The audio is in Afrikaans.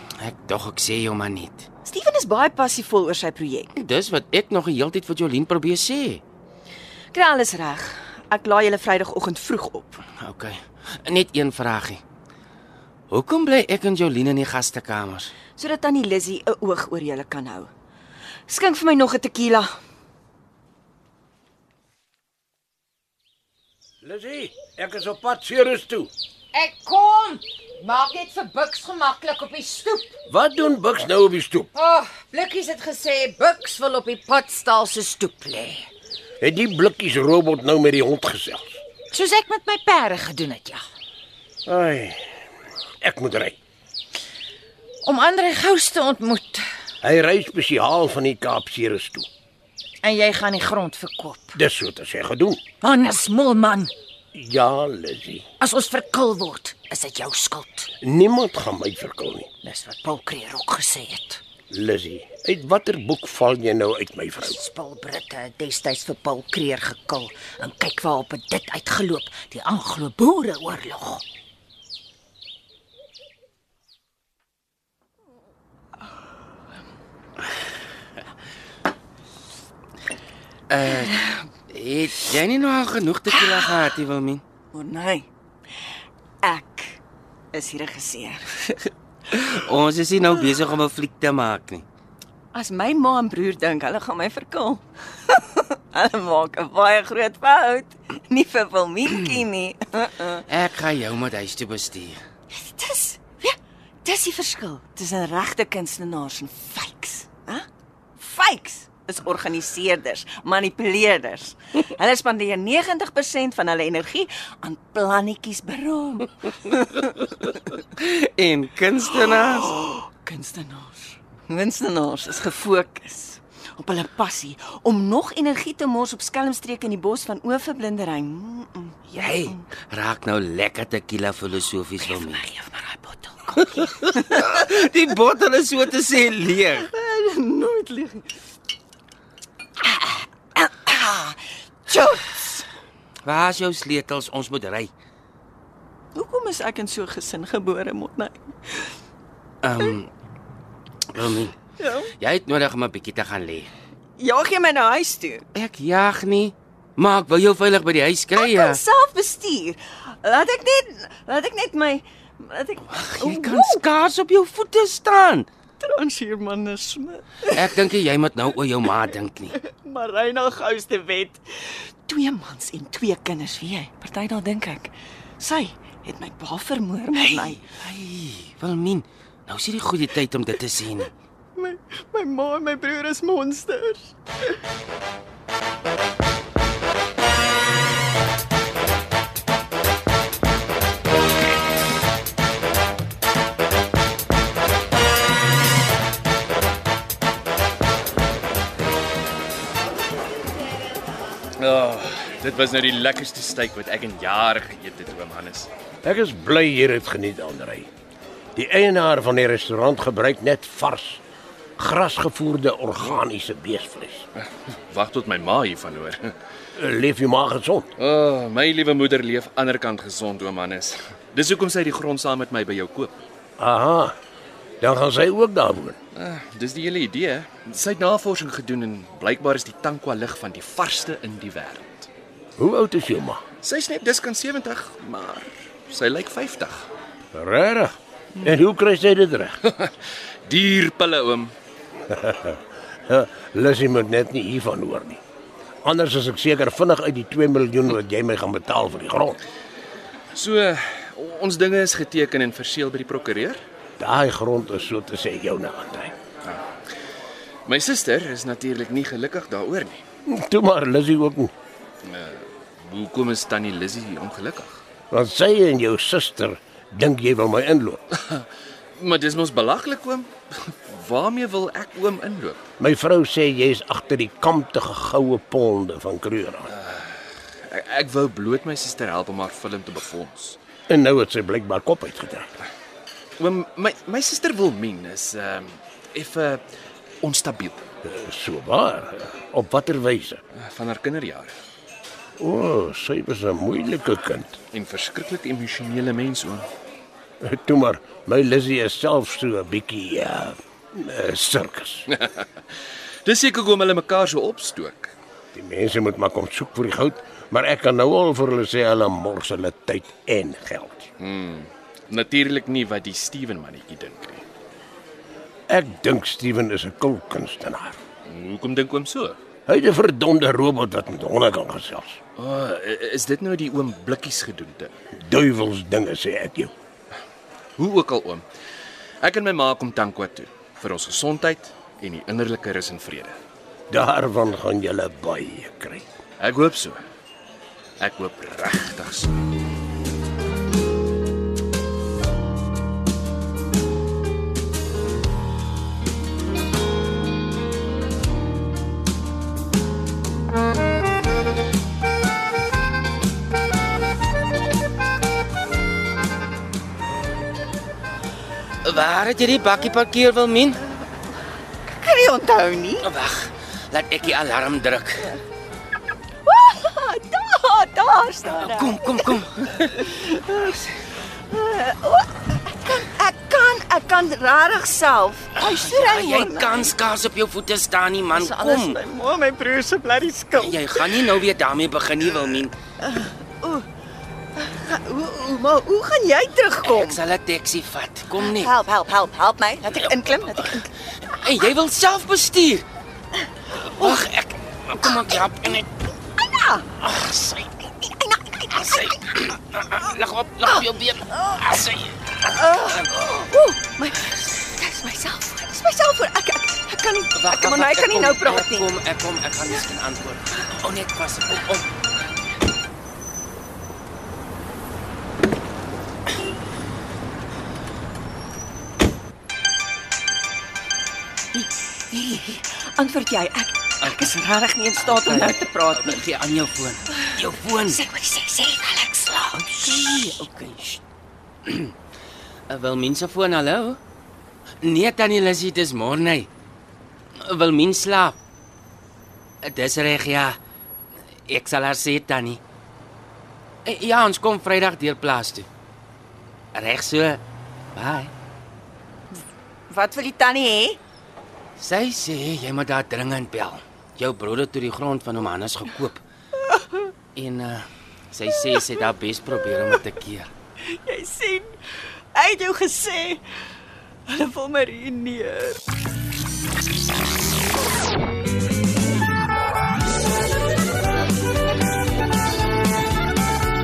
Ek dog ek sê jou maar net. Steven is baie passievol oor sy projek. Dis wat ek nog die hele tyd vir Jolien probeer sê. Kry alles reg. Ek laai julle Vrydagoggend vroeg op. OK. Net een vragie. Hoekom bly ek en Jolien in die gastekamers? sodat tannie Lizzy 'n oog oor julle kan hou. Skink vir my nog 'n tequila. Lizzie, ek is op pad Ceres toe. Ek kom. Maak net vir Buks gemaklik op die stoep. Wat doen Bucks nou op die stoep? O, oh, Blikkies het gesê Buks wil op die padstal se stoep lê. Het die blikkies robot nou met die hond gesels? Soos ek met my perde gedoen het, ja. Ai. Ek moet ry. Om ander gous te ontmoet Hy ry spesiaal van die Kaap Ceres toe. en jy gaan die grond verkoop. Dis so te sê gedoen. Hannes Molman, Ja, Lizzie. as ons verkil word, is dit jou skuld. Niemand gaan my verkil nie. Dis wat Paul Kreer ook gesê het. Lizzie, uit watter boek val jy nou uit my vrou? Spul Britte het destyds vir Paul Kreer gekil en kyk waarop het dit uitgeloop, die Anglo-Boereoorlog. Het jy nie nou al genoeg tequila gehad, nie, Wilmien? Maar nee. Ek is hier 'n geseer. Ons is nie nou besig om 'n fliek te maak nie. As my ma en broer dink hulle gaan my verkil. hulle maak 'n baie groot fout. Nie vir Wilmientjie nie. Ek gaan jou met huis toe bestuur. Dis ja, dis die verskil tussen regte kunstenaars en fakes, hè? Fakes is organiseerders, manipuleerders. Hulle spandeer 90% van hulle energie aan plannetjies beraam. En kunstenaars, Kunstenaars. Kunstenaars is gefokus op hulle passie om nog energie te mors op skelmstreke in die bos van oorverblindery. Mm -mm. jy raak nou lekker tequila filosofies, Wilmien. Geef maar daai bottel. Die bottel is so te sê leeg. nooit lieg nie. Ah, Chops. Waar is jou sleutels? Ons moet ry. Hoekom is ek in so 'n gesin gebore, Motney? Wilmien, Ja. jy het nodig om 'n bietjie te gaan lê. Jaag jy Ja, my na huis toe? Ek jag nie, maar ek wil jou veilig by die huis kry. Ek ja. kan self bestuur. Laat ek net laat ek net my laat ek Jy kan skaars op jou voete staan. transhumanisme Ek dink nie jy moet nou oor jou ma dink nie. Marina Gous te wet. Twee mans en twee kinders, weet jy? Party daar dink ek. Sy het my pa vermoor, Motney. Hey, Wilmien, nou is hierdie goeie tyd om dit te sien. My my ma en my broer is monsters. Ja, oh, dit was nou die lekkerste steak wat ek in jare geëet het, oom Hannes. Ek is bly hier het geniet Andrei. Die eienaar van die restaurant gebruik net vars, grasgevoerde organiese beesvleis. Wag tot my ma hiervan hoor. Leef jy maar gesond. O, oh, my liewe moeder leef ander kant gesond, oom Hannes. Dis hoekom sy die grond saam met my by jou koop. Aha. Dan gaan sy ook daar woon. Ah, Dis die hele idee. hè? Sy het navorsing gedoen en blykbaar is die Tankwa lig van die varsste in die wêreld. Hoe oud is jou ma? Sy's net diskant 70, maar sy lyk 50. Regtig? En hoe kry sy dit reg? Duur pille oom. Lucy moet net nie hiervan hoor nie. Anders is ek seker vinnig uit die 2 miljoen wat jy my gaan betaal vir die grond. So o- ons dinge is geteken en verseël by die prokureur. Daai grond is so te sê nou joune aantrein. My suster is natuurlik nie gelukkig daaroor nie. Toe maar Lucy ook nie. Hoekom is tannie Lizzie ongelukkig? Want sy en jou suster dink jy wil my inloop. Maar dis mos belaglik oom. Waarmee wil ek oom inloop? My vrou sê jy's agter die kamptige goue ponde van Kreur. Ek, E-, ek wou bloot my suster help om haar film te befonds. En nou het sy blykbaar kop uitgetrek. Oom, my my suster Wilmien is ehm um, effe onstabiel Eh, So waar. Op watter wyse? eh, van haar kinderjare O, oh, sy was 'n moeilike kind. Eh, en verskriklik emosionele mens oom. Toe maar, my Lizzie is self so 'n bietjie uh, uh sirkus. Dis seker hoekom hulle mekaar so opstook. Die mense moet maar kom soek vir die goud, maar ek kan nou al vir hulle sê hulle mors hulle tyd en geld. Natuurlik nie wat die Steven mannetjie dink nie. Ek dink Steven is 'n kulkunstenaar. Hoekom dink oom so? Hy het 'n verdomde robot wat met honde kan gesels. O, oh, is dit nou die oom blikkies gedoente? Duiwels dinge sê ek jou. Hoe ook al oom. Ek en my ma kom Tankwa toe vir ons gesondheid en die innerlike rus en vrede. Daarvan gaan julle baie kry. Ek hoop so. Ek hoop regtig so. Waar het jy die bakkie parkeer wil min? Kan jy onthou nie? Wag, Oh, laat ek die alarm druk. Ah, Daar, daar staan hy. Kom, kom, kom. Ek kan, ek kan rarig self. Hy sê hy Jy kan skaars op jou voete staan nie, man. Kom. Mooi my broer se bloody skil. Jy gaan nie nou weer daarmee begin nie, Wilmien. Hoe hoe maar hoe gaan jy terugkom? Ek sal 'n taxi vat. Kom net. Help, help, help, help my. Laat ek inklim, laat ek inklim. Hey, jy wil self bestuur. Wag, ek kom ek help en ek Anna! ag, sy. Sy. Lag op, lag op jou been. Ah, Sy. Ooh, my dis myself. Dis myself voor. Ek ek, ek kan nie ek, maar hy kan nie ek nou kom, praat Ek nie. kom, ek kom, ek gaan miskien antwoord. O nee, pas op. op. Antwoord jy. Ek ek is regtig nie in staat om nou te praat nie. Gee aan jou foon. Jou foon. Sê wat jy sê, sê Alex slaap. Okay, okay. sst. Wil mense foon hallo? Nee tannie Lissy, dis Morney. Wil mens slaap? Dis reg ja. Ek sal haar sê tannie. Eh, Ja, ons kom Vrydag deur plaas toe. Reg so. Bye. Wat wil die tannie hê? Sy sê jy moet daar dringend bel. Jou broer het tot die grond van hom Hannes gekoop. En uh, sy sê sy het haar bes probeer om dit te keer. Jy sien. Hy het jou gesê hulle wil my ruïneer.